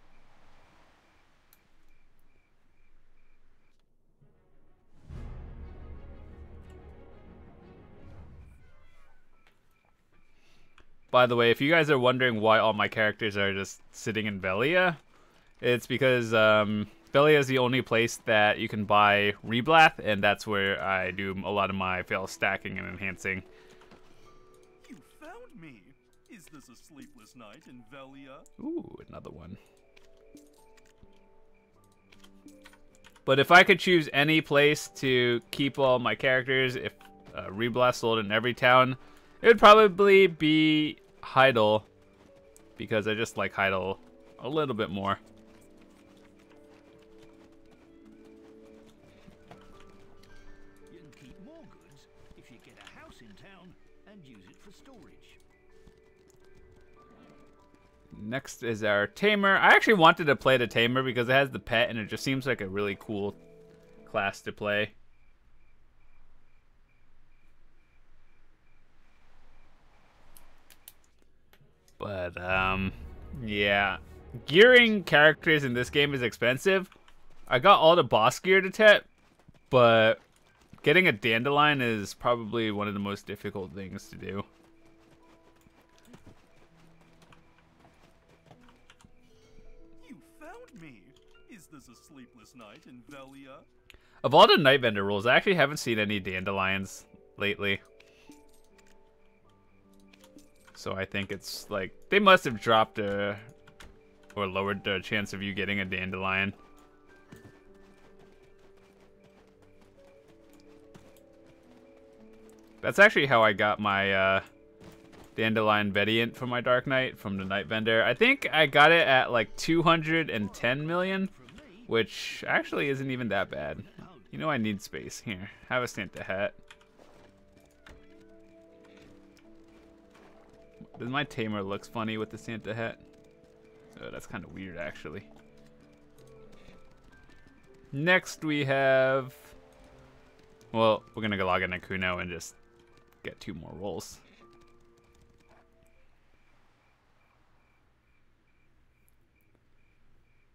By the way, if you guys are wondering why all my characters are just sitting in Velia, it's because um, Velia is the only place that you can buy Reblath, and that's where I do a lot of my fail stacking and enhancing. You found me. Is this a sleepless night in Velia? Ooh, another one. But if I could choose any place to keep all my characters, if uh, Reblath sold in every town, it would probably be Heidel, because I just like Heidel a little bit more. You can keep more goods if you get a house in town and use it for storage. Next is our Tamer. I actually wanted to play the Tamer because it has the pet and it just seems like a really cool class to play. But, um, yeah. Gearing characters in this game is expensive. I got all the boss gear to Tet, but getting a Dandelion is probably one of the most difficult things to do. You found me. Is this a sleepless night in Velia? Of all the Night Vendor rules, I actually haven't seen any Dandelions lately. So I think it's like they must have dropped a or lowered the chance of you getting a dandelion. That's actually how I got my uh, dandelion Vediant for my Dark Knight from the Night Vendor. I think I got it at like 210 million, which actually isn't even that bad. You know I need space. Here, have a Santa hat. My tamer looks funny with the Santa hat? Oh, that's kind of weird, actually. Next we have... Well, we're going to go log in Kuno and just get two more rolls.